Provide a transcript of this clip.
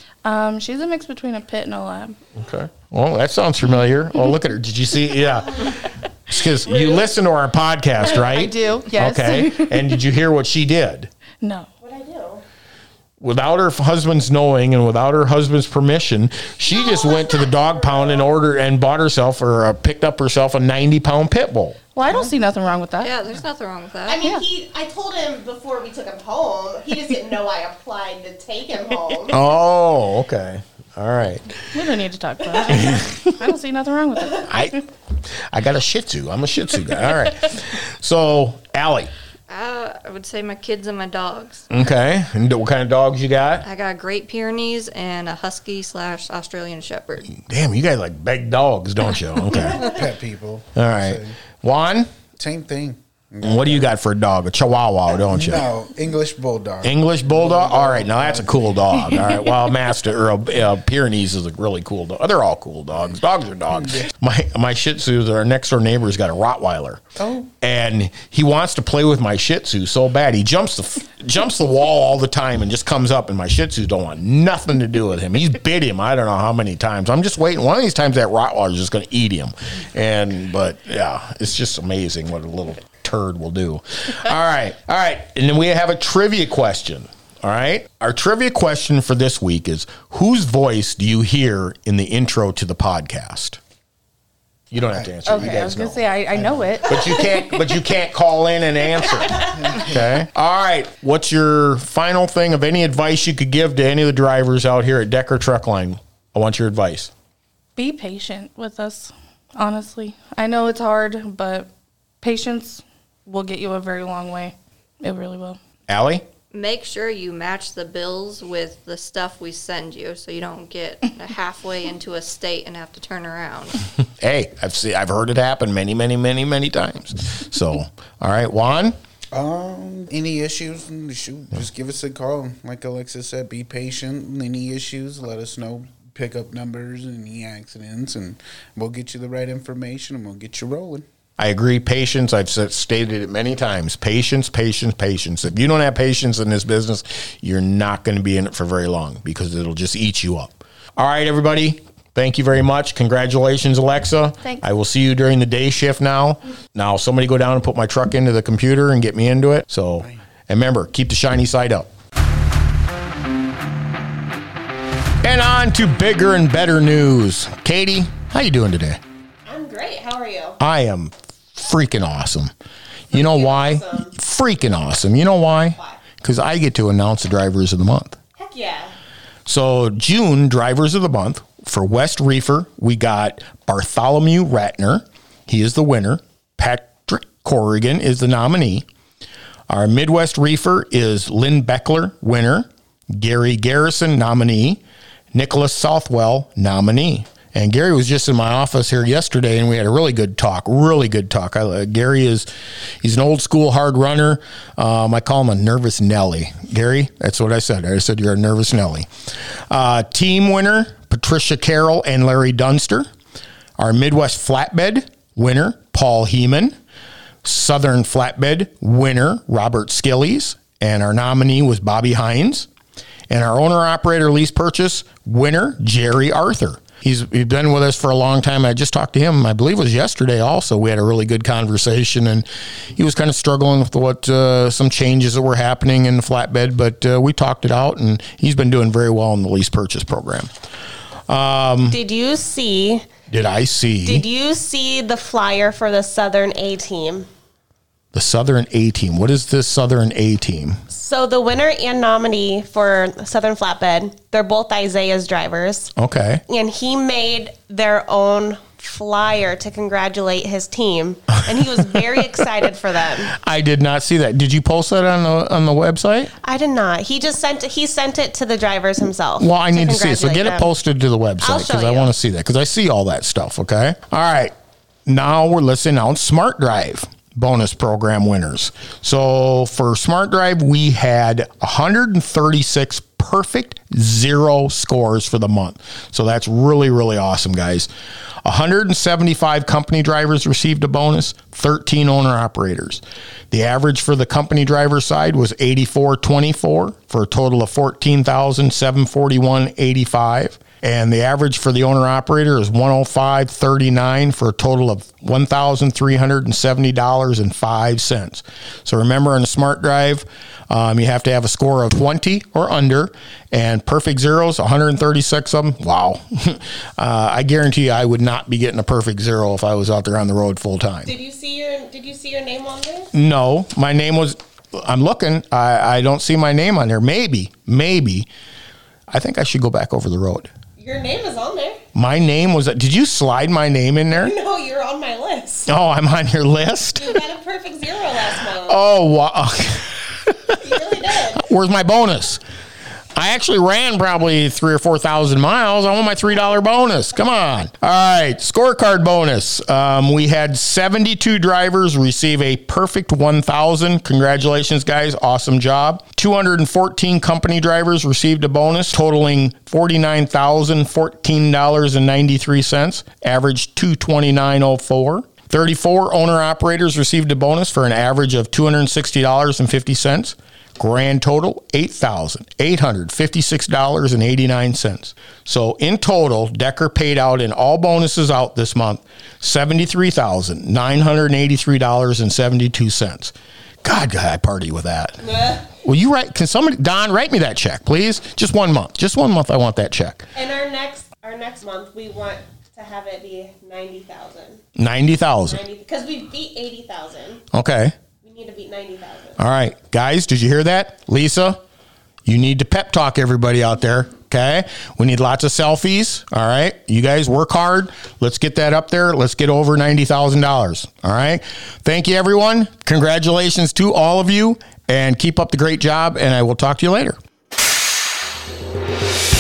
Um, she's a mix between a pit and a lab. Okay. Well, that sounds familiar. Oh, look at her. Did you see? Yeah. Because you listen to our podcast, right? I do, yes. Okay. And did you hear what she did? No. What I do? Without her husband's knowing and without her husband's permission, she just went to the dog pound and ordered and bought herself or uh, picked up herself a 90 pound pit bull. Well, I don't see nothing wrong with that. Yeah, there's nothing wrong with that. I mean, he. I told him before we took him home. He just didn't know I applied to take him home. Oh, okay. All right. We don't need to talk about it. I don't see nothing wrong with it. I I got a Shih Tzu. I'm a Shih Tzu guy. All right. So, Allie. uh, I would say my kids and my dogs. Okay. And what kind of dogs you got? I got Great Pyrenees and a Husky slash Australian Shepherd. Damn, you guys like big dogs, don't you? Okay. Pet people. All right. Juan, Same thing. what do you got for a dog? A Chihuahua, don't you? No, English bulldog. English Bulldog. All right, now that's a cool dog. All right, well, Master or uh, Pyrenees is a really cool dog. They're all cool dogs. Dogs are dogs. My my Shih Tzus, our next door neighbor's got a Rottweiler. Oh. and he wants to play with my Shih Tzu so bad. He jumps the f- jumps the wall all the time and just comes up, and my Shih Tzus don't want nothing to do with him. He's bit him. I don't know how many times. I'm just waiting. One of these times that Rottweiler's just going to eat him. And but yeah, it's just amazing what a little turd will do. All right. All right. And then we have a trivia question. All right. Our trivia question for this week is whose voice do you hear in the intro to the podcast? You don't have to answer. you Okay, I guys was gonna know. say I, I know it. but you can't but you can't call in and answer. Okay. All right. What's your final thing of any advice you could give to any of the drivers out here at Decker Truck Line? I want your advice. Be patient with us. Honestly, I know it's hard, but patience will get you a very long way. It really will. Allie? Make sure you match the bills with the stuff we send you so you don't get halfway into a state and have to turn around. Hey, I've seen, I've heard it happen many, many, many, many times. So, all right, Juan. Um, any issues? mm, Shoot, just give us a call. Like Alexa said, be patient. Any issues, let us know. Pick up numbers and any accidents, and we'll get you the right information, and we'll get you rolling. I agree. Patience. I've s- stated it many times. Patience, patience, patience. If you don't have patience in this business, you're not going to be in it for very long because it'll just eat you up. All right, everybody. Thank you very much. Congratulations, Alexa. Thanks. I will see you during the day shift now. Now, somebody go down and put my truck into the computer and get me into it. So, and remember, keep the shiny side up. And on to bigger and better news. Katie, how you doing today? I'm great. How are you? I am freaking awesome. You know why? awesome. Freaking awesome. You know why? Why? Because I get to announce the drivers of the month. Heck yeah. So June drivers of the month for West Reefer, we got Bartholomew Ratner. He is the winner. Patrick Corrigan is the nominee. Our Midwest Reefer is Lynn Beckler, winner. Gary Garrison, nominee. Nicholas Southwell, nominee. And Gary was just in my office here yesterday, and we had a really good talk. Really good talk. I, uh, Gary is he's an old school hard runner. Um, I call him a nervous Nelly. Gary, that's what I said. I said you're a nervous Nelly. Uh, team winner Patricia Carroll and Larry Dunster. Our Midwest flatbed winner Paul Heeman. Southern Flatbed winner Robert Skillies, and our nominee was Bobby Hines. And our owner operator lease purchase winner Jerry Arthur. He's, he's been with us for a long time. I just talked to him, I believe it was yesterday also. We had a really good conversation, and he was kind of struggling with what uh, some changes that were happening in the flatbed, but uh, we talked it out, and he's been doing very well in the lease purchase program. Did you see? Did I see Did you see the flyer for the Southern A team? the Southern A team? What is this Southern A team? So the winner and nominee for Southern Flatbed, they're both Isaiah's drivers, Okay. and he made their own flyer to congratulate his team, and he was very excited for them. I did not see that. Did you post that on the on the website? I did not. He just sent he sent it to the drivers himself. Well, I to need to see it. So congratulate get it them. posted to the I'll website show because I you. want to see that because I see all that stuff. Okay. All right. Now we're let's announce Smart Drive bonus program winners. So for Smart Drive, we had 136 perfect zero scores for the month. So that's really, really awesome, guys. 175 company drivers received a bonus, 13 owner operators. The average for the company driver side was 8424 for a total of 14,741.85. And the average for the owner operator is 105.39 for a total of $1,370.05. So remember in a smart drive, um, you have to have a score of 20 or under and perfect zeros, 136 of them. Wow. uh, I guarantee you, I would not be getting a perfect zero if I was out there on the road full time. Did you see your Did you see your name on there? No, my name was, I'm looking, I, I don't see my name on there. Maybe, maybe. I think I should go back over the road. Your name is on there. My name was. Did you slide my name in there? No, you're on my list. Oh, I'm on your list. You got a perfect zero last month. Oh, wow. You really did. where's my bonus? I actually ran probably three or four thousand miles. I want my three dollar bonus. Come on! All right, scorecard bonus. Um, we had seventy two drivers receive a perfect one thousand. Congratulations, guys! Awesome job. Two hundred and fourteen company drivers received a bonus totaling forty nine thousand fourteen dollars and ninety three cents. Average two twenty nine oh four. 34 owner operators received a bonus for an average of $260.50. Grand total $8,856.89. So in total, Decker paid out in all bonuses out this month $73,983.72. God, God, I party with that. Will you write? Can somebody, Don, write me that check, please? Just one month. Just one month. I want that check. And our next our next month, we want to have it be ninety thousand. 90000 Ninety because we beat eighty thousand. Okay. We need to beat ninety thousand. All right, guys, did you hear that? Lisa, you need to pep talk everybody out there. Okay. We need lots of selfies. All right. You guys work hard. Let's get that up there. Let's get over $90,000. All right. Thank you, everyone. Congratulations to all of you and keep up the great job. And I will talk to you later.